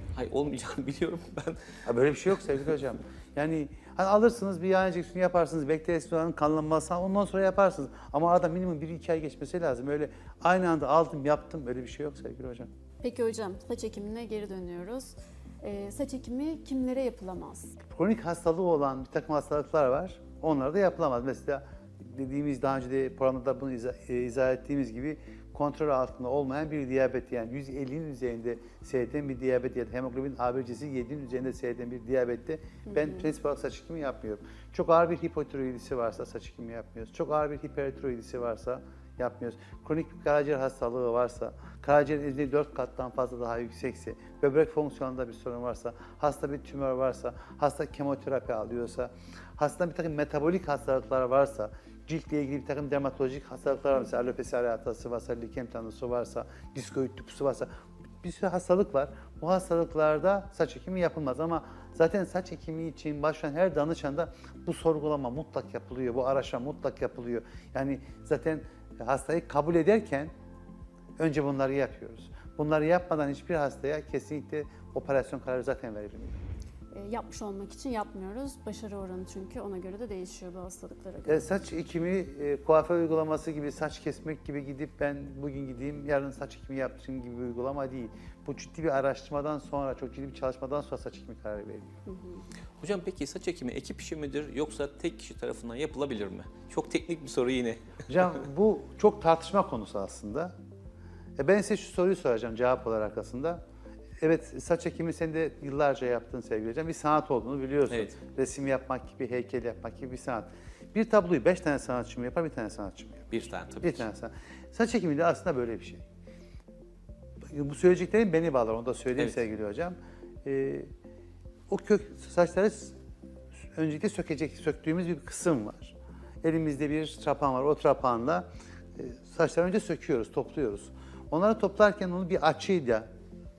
Hayır olmayacağını biliyorum ben. Ha böyle bir şey yok sevgili hocam. Yani hani alırsınız bir yağ enjeksiyonu yaparsınız, bekleyesinizin kanlanması ondan sonra yaparsınız. Ama arada minimum 1-2 ay geçmesi lazım. Öyle aynı anda aldım yaptım böyle bir şey yok sevgili hocam. Peki hocam saç ekimine geri dönüyoruz. Ee, saç ekimi kimlere yapılamaz? Kronik hastalığı olan bir takım hastalıklar var. Onlar da yapılamaz. Mesela dediğimiz daha önce de programda da bunu izah, e, izah ettiğimiz gibi kontrol altında olmayan bir diyabet yani 150'nin üzerinde seyreden bir diyabet ya da hemoglobin A1C'si 7'nin üzerinde seyreden bir diyabette ben prensip olarak saç ekimi yapmıyorum. Çok ağır bir hipotiroidisi varsa saç ekimi yapmıyoruz. Çok ağır bir hipertiroidisi varsa yapmıyoruz. Kronik bir karaciğer hastalığı varsa, karaciğer izniği 4 kattan fazla daha yüksekse, böbrek fonksiyonunda bir sorun varsa, hasta bir tümör varsa, hasta kemoterapi alıyorsa, hastada bir takım metabolik hastalıklar varsa, ciltle ilgili bir takım dermatolojik hastalıklar varsa, alopesi areatası varsa, likem tanısı varsa, diskoid tüpüsü varsa, bir sürü hastalık var. Bu hastalıklarda saç ekimi yapılmaz ama zaten saç ekimi için başlayan her danışanda bu sorgulama mutlak yapılıyor, bu araştırma mutlak yapılıyor. Yani zaten hastayı kabul ederken önce bunları yapıyoruz. Bunları yapmadan hiçbir hastaya kesinlikle operasyon kararı zaten verilmiyor. E, yapmış olmak için yapmıyoruz. Başarı oranı çünkü ona göre de değişiyor bu hastalıklara göre. E, saç ekimi, e, kuaför uygulaması gibi saç kesmek gibi gidip ben bugün gideyim yarın saç ekimi yaptırayım gibi bir uygulama değil. Bu ciddi bir araştırmadan sonra, çok ciddi bir çalışmadan sonra saç ekimi kararı veriliyor. Hocam peki saç ekimi ekip işi midir yoksa tek kişi tarafından yapılabilir mi? Çok teknik bir soru yine. Hocam bu çok tartışma konusu aslında. E ben size şu soruyu soracağım cevap olarak aslında. Evet saç ekimi sen de yıllarca yaptın sevgili hocam. Bir sanat olduğunu biliyorsun. Evet. Resim yapmak gibi, heykel yapmak gibi bir sanat. Bir tabloyu beş tane sanatçı mı yapar, bir tane sanatçı mı yapar? Bir tane tabii Bir ki. tane sanat. Saç ekimi de aslında böyle bir şey. Bu söyleyeceklerim beni bağlar, onu da söyleyeyim Evet. sevgili hocam. Ee, o kök saçları öncelikle sökecek, söktüğümüz bir kısım var. Elimizde bir trapan var, o trapanla e, saçları önce söküyoruz, topluyoruz. Onları toplarken onu bir açıyla